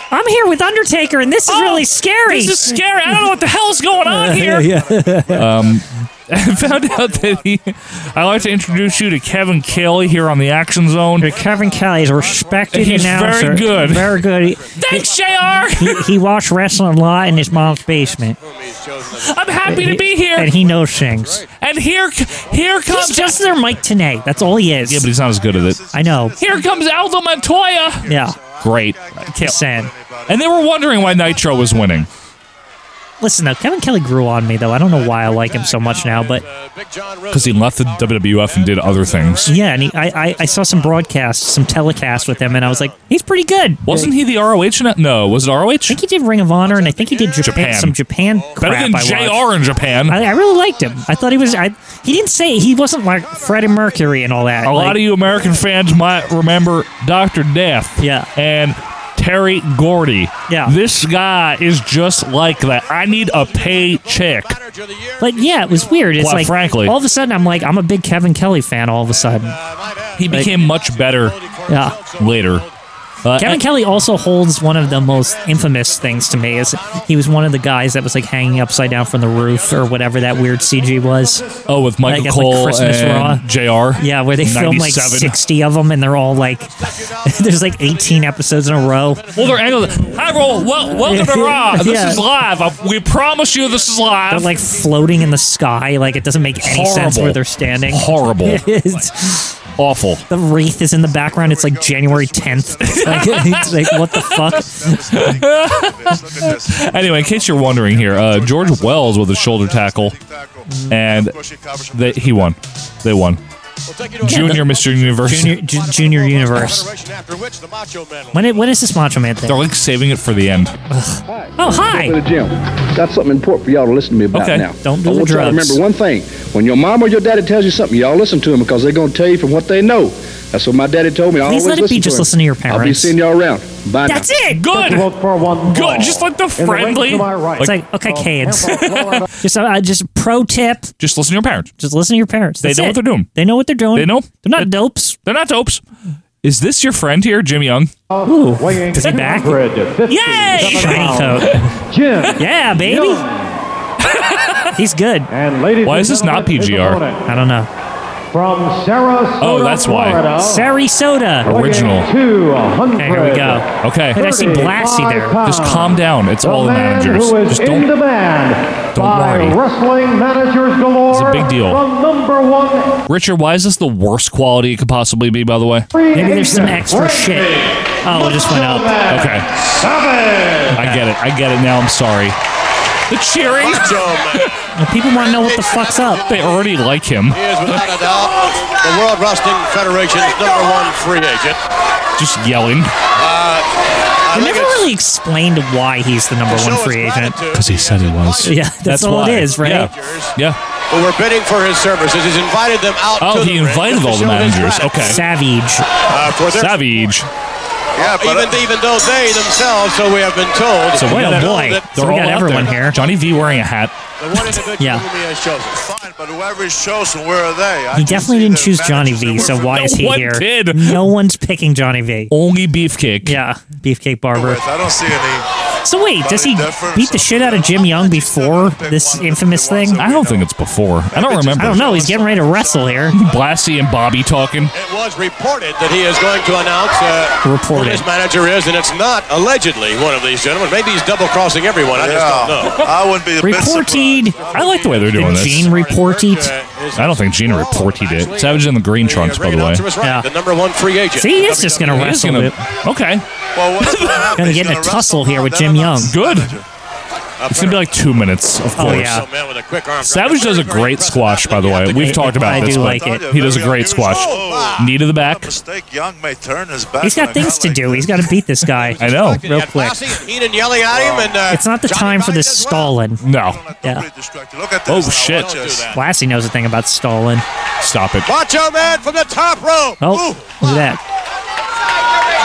I'm here with Undertaker, and this is Oh, really scary. Uh, This is scary. I don't know what the hell's going on here. Um, I found out that he. I'd like to introduce you to Kevin Kelly here on the Action Zone. Kevin Kelly is a respected He's announcer. very good. Very good. He, Thanks, JR. he, he watched wrestling a lot in his mom's basement, I'm happy to be here. and he knows things. And here, here He's comes. just their Mike Tenay. That's all he is. Yeah, but he's not as good at it. I know. Here comes Aldo Montoya. Yeah. Great. Just saying. And they were wondering why Nitro was winning. Listen, though, Kevin Kelly grew on me, though. I don't know why I like him so much now, but Because he left the WWF and did other things. yeah, and he, I, I, I saw some broadcasts, some telecasts with him, and I was like, he's pretty good. Wasn't he the ROH? In no, was it I ROH? think he did Ring of Honor, and I think he did Japan, Japan. some Japan crap. Better than I watched. JR in Japan. I, I really liked him. I thought he was. I, he didn't say he wasn't like Freddie Mercury and all that. A lot Like, of you American fans might remember Dr. Death. Yeah. And Terry Gordy. Yeah. This guy is just like that. I need a paycheck. But yeah, it was weird. It's Well, like frankly. all of a sudden I'm like I'm a big Kevin Kelly fan. All of a sudden, He became much better yeah. later. Uh, Kevin and- Kelly also holds one of the most infamous things to me is he was one of the guys that was like hanging upside down from the roof or whatever that weird CG was. Oh, with Michael Like at, like, Cole Christmas Raw. and Jr. Yeah, where they film like 97. 60 of them and they're all like, there's like 18 episodes in a row. Well, they're angled. Hi, Roll. Well, welcome to Raw. This Yeah. is live. I- we promise you this is They're live. like floating in the sky. Like it doesn't make any sense Horrible. where they're standing. Horrible. It's- Awful. the wreath is in the background. It's like January 10th. It's like, it's like, what the fuck? Anyway, in case you're wondering here, uh, George Wells with a shoulder tackle, and they, he won. They won. Junior Mr. Universe. Junior, ju- junior universe. When, it, when is this Macho Man thing? They're like saving it for the end. Oh, hi. Go to the gym. Got something important for y'all to listen to me about Okay. now. Don't do I the want y'all to drugs. remember one thing. When your mom or your daddy tells you something, y'all listen to them because they're going to tell you from what they know. That's what my daddy told me. I Please always let it be listen just him. listen to your I'll be parents. seeing y'all around. Bye now. That's it. Good. for one Good. Just like the friendly. It's Like, like, okay, kids. just, uh, just pro tip. just listen to your parents. Just listen to your parents. They That's know what it. they're doing. They know what they're doing. They know. They're not dopes. They're not dopes. Is this your friend here, Jim Young? Is he back? Yay! Shiny coat. Jim Yeah, baby. He's good. and ladies. Why is this not PGR? I don't know. From Sarah. Oh, that's why. Sari Soda. Original. Two Okay, here we go. Okay. Did I see Blassie there? Just calm down. It's all the managers. Just don't. demand don't by worry. wrestling managers galore. It's a big deal. the number one. Richard, why is this the worst quality it could possibly be, by the way? Maybe there's some extra shit. Oh, it just went up. Okay. I get it. I get it now. I'm sorry. The cheering. Macho Man Now, people want to know what the fuck's up. They already like him. is without a doubt the World Wrestling Federation's number one free agent. Uh, Just yelling I They think never it's- really explained why he's the number to one show free his agent. gratitude because he said he was. Yeah, that's, That's all why. it is, right? Yeah. Yeah. who were bidding for his services. He's invited them out. to Oh, he the ring invited to all the show his managers. gratitude. Okay. Savage. Uh, for their, Savage. yeah, but even, even though they themselves, so we have been told, So Oh, yeah, boy. They're So we all got out everyone there. here. Johnny V wearing a hat. the one individual Yeah. whom he has chosen. Fine, but whoever is chosen, where are they? I He can definitely see didn't the choose Johnny managers V, that so we're why is he one here? did. No one's picking Johnny V. Only beefcake. Yeah, Beefcake familiar Barber. with. I don't see any. So wait, does he beat the shit out of Jim Young before this infamous thing? I don't think it's before. I don't remember. I don't know. He's getting ready to wrestle here. Blassie and Bobby talking. It was reported that he is going to announce uh, who Reported. his manager is, and it's not allegedly one of these gentlemen. Maybe he's double crossing everyone. I just don't know. Yeah, I wouldn't be a bit surprised. Reported. I like the way they're doing Did this. Gene report it? uh, I don't think Gina reported it. Savage in the green trunks, by the way. Yeah. Yeah. The number one free agent. See, he is just gonna He is E. wrestle gonna- it. okay. Well, what's gonna happen? Gonna He's get in a wrestle tussle here now, with then Jim Young. announce the Good. manager. It's gonna be like two minutes, of Oh, course. yeah. So, man, with a quick arm Savage does a great squash, by the way. We've talked about I this, do but like it. he does a great squash. Oh, Knee to the back. Mistake. Young may turn his back. He's on a got things guy to like do. that. He's got to beat this guy. I know. Real quick. Heenan yelling at him, and uh, It's not the Johnny time for Vine this does well. stalling. No, Don't let Yeah. nobody distract you. Look at Oh, this. now. shit. Watch Don't do this. that. Blassie knows a thing about stalling. stop it. Macho Man from the top rope. Oh, look at that.